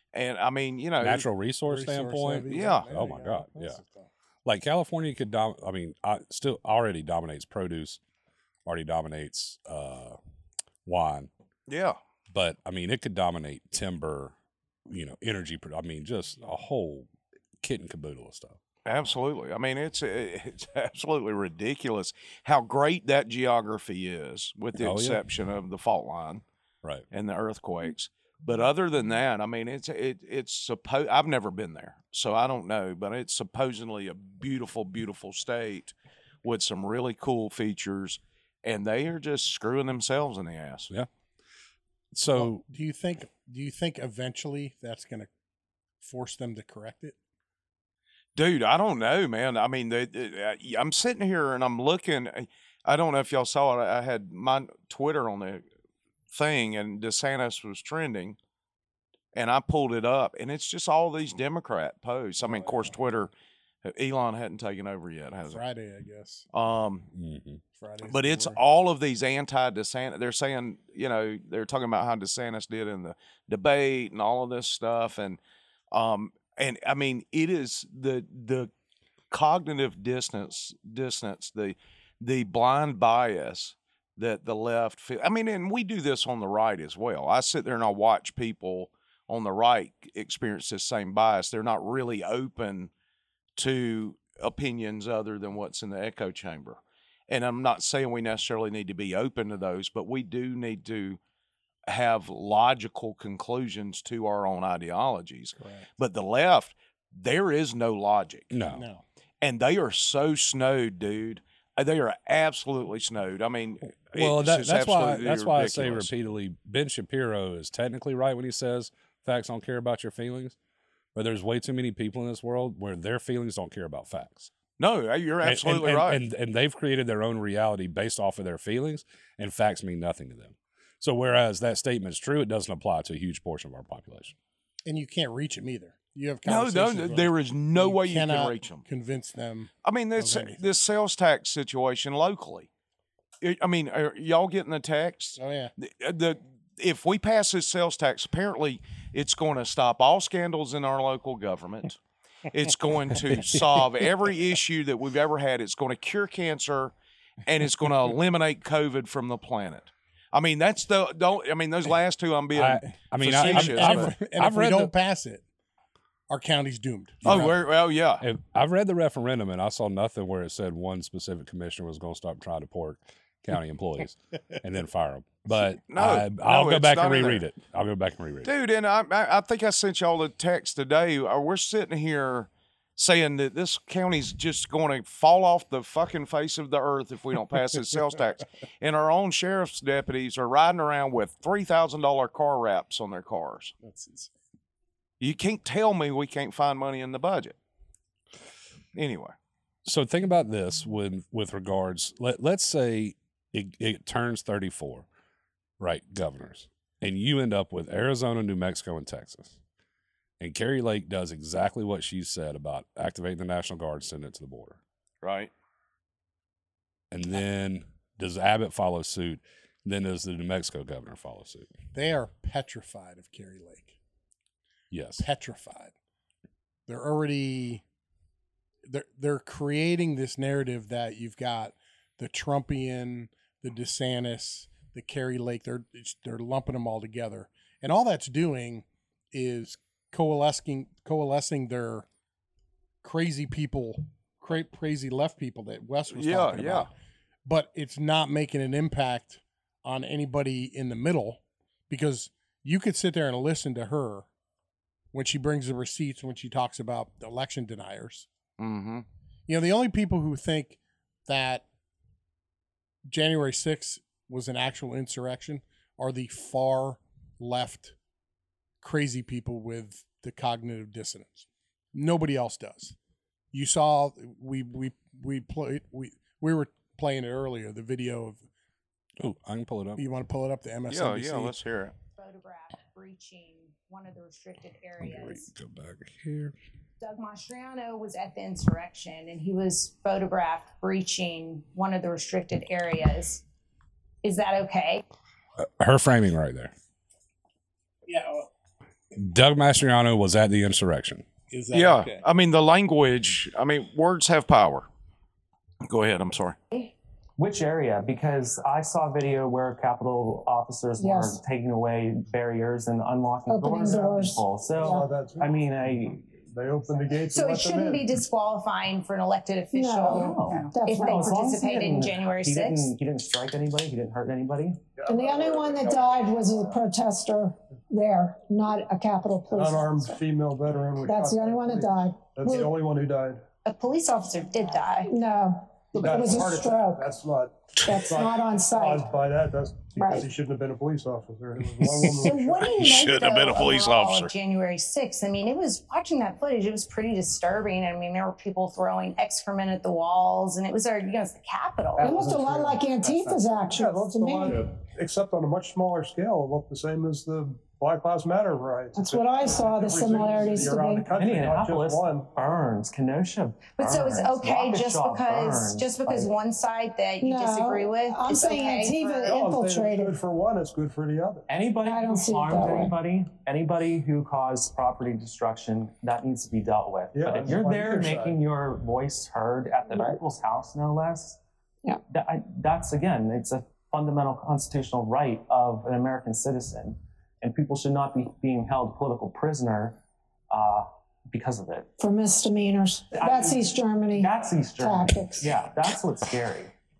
And I mean, you know, Natural resource, Resource standpoint. heavy, yeah. there Oh you my go. God, That's yeah. the stuff. Like California could dom- I mean, I still already dominates produce, already dominates uh, wine, yeah, but I mean, it could dominate timber, you know, energy. Pro- I mean, just a whole kit and caboodle of stuff. Absolutely. I mean, it's eh, it's absolutely ridiculous how great that geography is, with the Oh, yeah. Mm. exception of the fault line Right. and the earthquakes. But other than that, I mean, it's it it's supposed. I've never been there, so I don't know. But it's supposedly a beautiful, beautiful state with some really cool features, and they are just screwing themselves in the ass. So Do you think? Do you think eventually that's going to force them to correct it? Dude, I don't know, man. I mean, they, they- uh, y- I'm sitting here and I'm looking. I- I don't know if y'all saw it. I had my Twitter on the thing, and DeSantis was trending, and I pulled it up, and it's just all these Democrat posts. I mean, of course, Twitter, uh, Elon hadn't taken over yet, has it? Friday, I guess. Um, mhm. Friday. but it's all of these anti DeSantis. They're saying, you know, they're talking about how DeSantis did in the debate and all of this stuff, and um, and I mean, it is the the cognitive distance, distance, the the blind bias that the left. Feel. I mean, and we do this on the right as well. I sit there and I watch people on the right experience this same bias. They're not really open to opinions other than what's in the echo chamber. And I'm not saying we necessarily need to be open to those, but we do need to have logical conclusions to our own ideologies. Correct. But the left, There is no logic. No. No. And they are so snowed, dude. Uh, They are absolutely snowed. I mean, Well, it's that, just that's why absolutely that's why I say ridiculous. repeatedly, Ben Shapiro is technically right when he says facts don't care about your feelings, but there's way too many people in this world where their feelings don't care about facts. No, uh, you're And- and- absolutely and- right. And, and they've created their own reality based off of their feelings, and facts mean nothing to them. So whereas that statement's true, it doesn't apply to a huge portion of our population. And you can't reach them either. You have no, conversations. no, with them. there is no way you can cannot reach them. Convince them. I mean, this anything. this sales tax situation locally. I- I mean, are y'all getting the tax? Oh yeah. The, uh, the if we pass this sales tax, apparently it's going to stop all scandals in our local government. It's going to solve every issue that we've ever had. It's going to cure cancer, and it's going to eliminate COVID from the planet. I mean, that's the don't. I mean, those last two, I'm being. I, I mean, I, facetious, I've, and, I've- if- I've, and I've if we read don't the, pass it, our county's doomed. oh, Forever. we're- well, yeah. if- I've read the referendum, and I saw nothing where it said one specific commissioner was going to stop trying to pork county employees and then fire them. But No, I, no, I'll go it's back and not in there. reread it. I'll go back and reread it. dude. And I, I, I think I sent y'all a text today. Uh, We're sitting here saying that this county's just going to fall off the fucking face of the earth if we don't pass this sales tax. And our own sheriff's deputies are riding around with three thousand dollar car wraps on their cars. That's insane. You can't tell me we can't find money in the budget. Anyway, So think about this with with regards. Let let's say it, it turns thirty four, right? Governors, and you end up with Arizona, New Mexico, and Texas. And Carrie Lake does exactly what she said about activating the National Guard, send it to the border. right? And then does Abbott follow suit? Then does the New Mexico governor follow suit? They are petrified of Carrie Lake. Yes. Petrified. They're already they're they're creating this narrative that you've got the Trumpian, the DeSantis, the Carrie Lake. They're it's- they're lumping them all together, and all that's doing is coalescing coalescing their crazy people, cra- crazy left people that Wes was Yeah, talking yeah. about. But it's not making an impact on anybody in the middle because you could sit there and listen to her when she brings the receipts when she talks about the election deniers Mm-hmm. you know, the only people who think that January 6th was an actual insurrection are the far left crazy people with the cognitive dissonance. Nobody else does. You saw we we we played we we were playing it earlier. The video of Oh, I can pull it up. you want to pull it up the Yeah, MSNBC. yeah. Let's hear it. photograph breaching one of the restricted Wait, areas. go back here. Doug Mastriano was at the insurrection and he was photographed breaching one of the restricted areas. Is that okay? Uh, Her framing right there. yeah, Doug Mastriano was at the insurrection. is that Yeah, okay? I mean the language. I mean words have power. Go ahead. I'm sorry. Which area? Because I saw video where Capitol officers Yes. were taking away barriers and unlocking Opening doors. on doors. people. So, I mean, I They opened the gates. So it shouldn't be disqualifying for an elected official if they No, as long as he participated in didn't- January he didn't, sixth. he didn't strike anybody. He didn't hurt anybody. And the only one that died was a protester there, not a Capitol police. Unarmed officer. female veteran. was That's shot the only by one that police. died. That's the Well- only one who died. A police officer did die. No, it That's was part a of it. stroke. That's not That's not on site. caused by that. That's because Right. he shouldn't have been a police officer. It was one So woman. what do you He make should have been a though, police overall, of officer. January 6th. I mean, it was watching that footage. It was pretty disturbing. I mean, there were people throwing excrement at the walls, and it was our, you know, it's the Capitol. It looked a lot like Antifa's Yeah, it actions looked to a lot, me. except on a much smaller scale. It looked the same as the Black Lives Matter riots. That's what I saw, the Every single similarities city to around me. the country, not Minneapolis just one. burns. Kenosha. But so it's burns, okay Waukesha just because burns. just because Like, one side that you No, disagree with I'm is saying okay for- Antifa- No, I'm saying Infiltrated. it's good for one, it's good for the other. Anybody I who don't see it that harmed way. anybody, anybody who caused property destruction, that needs to be dealt with. Yeah, but if that's you're on there your side. making your voice heard at the people's house, no less, Yeah. that, I, that's again, it's a fundamental constitutional right of an American citizen, and people should not be being held political prisoner uh, because of it. for misdemeanors. That's East Germany. That's East Germany. Tactics. Yeah, that's what's scary.